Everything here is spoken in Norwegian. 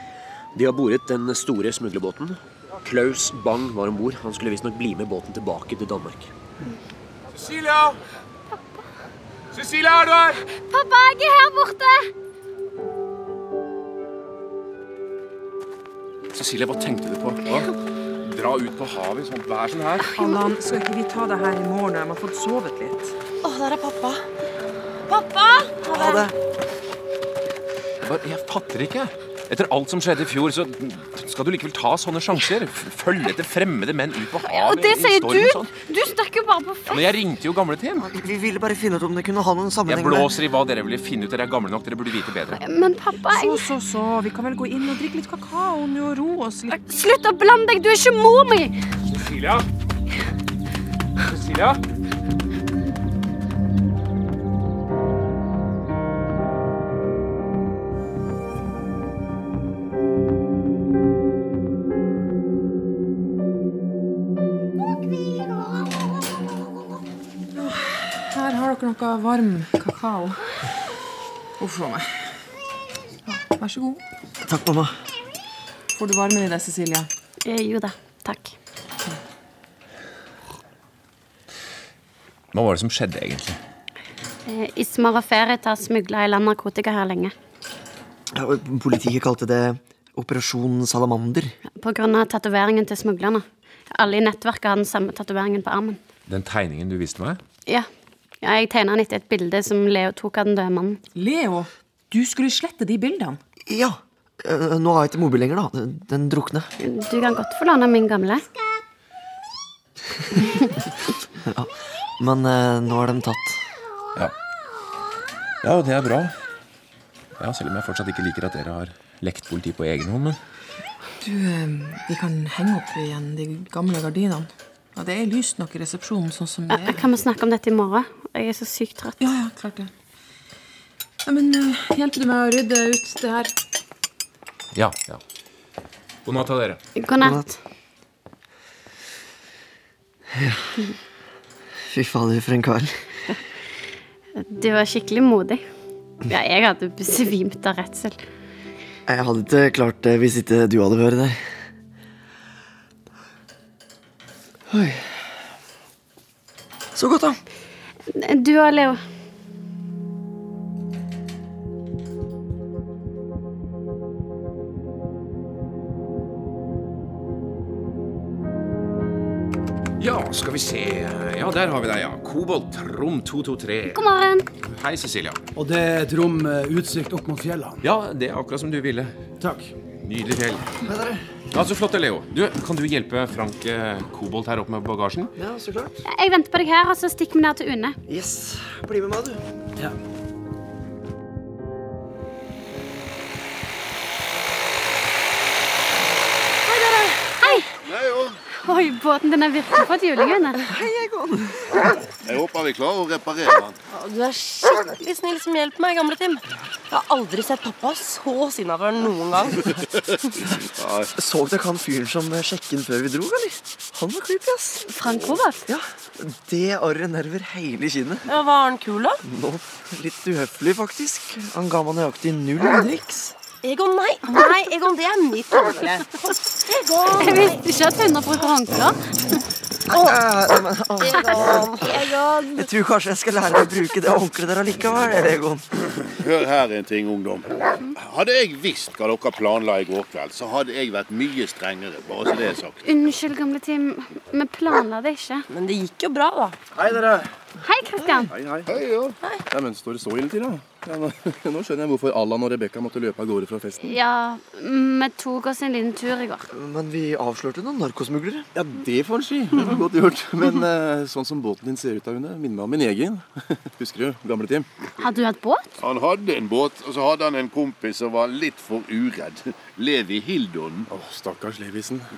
De har boret den store smuglerbåten. Klaus Bang var om bord. Han skulle visstnok bli med båten tilbake til Danmark. Cecilia! Cecilia, er du her? Pappa, jeg er her borte! Cecilie, hva tenkte du på? Å, Dra ut på havet i sånt vær som her? Allan, skal ikke vi ta det her i morgen? Jeg har fått sovet litt. Å, der er pappa. Pappa! Ha det. Jeg, bare, jeg fatter ikke. Etter alt som skjedde i fjor, så skal du likevel ta sånne sjanser. F- Følge etter fremmede menn ut på havet. Og i det sier storm du! og sånn. Du stakk jo bare på Ja, men jeg ringte jo gamle Tim. Vi ville bare finne ut om det kunne ha noen Jeg sammenheng blåser i hva dere ville finne ut. Dere er gamle nok, dere burde vite bedre. Men pappa, jeg Så, så, så. Vi kan vel gå inn og drikke litt kakao nå og roe oss litt. Slutt å blande deg! Du er ikke mor mi! Cecilia? Cecilia? Her har dere noe varm kakao. Uff a meg. Ja, Vær så god. Takk, mamma. Får du varmen i deg, Cecilia? Eh, jo da. Takk. Hva var det som skjedde, egentlig? Eh, Ismer og Ferita smugla i land narkotika her lenge. Ja, Politiet kalte det Operasjon Salamander. På grunn av tatoveringen til smuglerne. Alle i nettverket har den samme tatoveringen på armen. Den tegningen du viste meg? Ja. ja jeg tegna den etter et bilde som Leo tok av den døde mannen. Leo, du skulle slette de bildene. Ja. Eh, Nå har jeg ikke mobil lenger, da. Den- Den drukne. Du kan godt få låne min gamle. Ja. Men eh, nå er de tatt. Ja. Ja, og det er bra. Ja, Selv om jeg fortsatt ikke liker at dere har lekt politi på egen hånd. Men Du, eh, vi kan henge opp igjen de gamle gardinene. Ja, det er lyst nok i resepsjonen, sånn som det Ja, er. kan vi snakke om dette i morgen? Jeg er så sykt trøtt. Ja, ja, klart det. Ja, men eh, hjelper du meg å rydde ut det her? ja, ja. God natt til dere. God natt. Fy fader, for en kveld. Du var skikkelig modig. Ja, jeg hadde besvimt av redsel. Jeg hadde ikke klart det hvis ikke du hadde vært der. Oi. Så godt, da. Du og Leo. Ja, skal vi se. Ja, der har vi deg, ja. Kobolt, rom 223. God morgen. Hei, Cecilia. Og det er et rom med utsikt opp mot fjellene. Ja, det er akkurat som du ville. Takk. Nydelig fjell. Ja, Så flott, Leo. Du, kan du hjelpe Frank eh, Kobolt her opp med bagasjen? Ja, så klart. Jeg venter på deg her, og så stikker vi ned til Une. Yes. Bli med meg, du. Ja. Hei! Nei, jo. Oi, båten din har virkelig fått juling, Une. Hei, Egon. Jeg håper vi klarer å reparere den. Du er skikkelig snill som hjelper meg, gamle Tim. Jeg har aldri sett pappa så sinna for noen gang. Så dere han fyren som sjekket inn før vi dro, eller? Han var creepy, ass. Frank Robert? Ja. Det arret nerver hele kinnet. Ja, Var han kul, da? Nå, litt uhøflig, faktisk. Han ga meg nøyaktig null driks. Egon, nei. Nei, Egon, det er mitt håndkle. Egon. Jeg visste ikke at hunder bruker håndklær. Eh, men, ah, Egon. Jeg tror kanskje jeg skal lære meg å bruke det håndkleet der allikevel. Egon. Hør her en ting, ungdom. Hadde jeg visst hva dere planla i går kveld, så hadde jeg vært mye strengere. Bare så det er sagt. Unnskyld, gamle Tim. Vi planla det ikke. Men det gikk jo bra, da. Hei, dere. Hei, Kristian. Hei, hei. Hei, ja. Nei, men står det så ille til, da? Ja, nå, nå skjønner jeg hvorfor Allan og Rebekka måtte løpe av gårde fra festen. Ja, vi tok oss en liten tur i går. Men vi avslørte noen narkosmuglere. Ja, det får en si. Det var godt gjort. Men eh, sånn som båten din ser ut, da, Une, minner meg om min egen. Husker du, gamle Tim? Har du hatt båt? Han hadde en båt, og så hadde han en kompis som var litt for uredd. Levi Hildonen. Å, stakkars Levisen.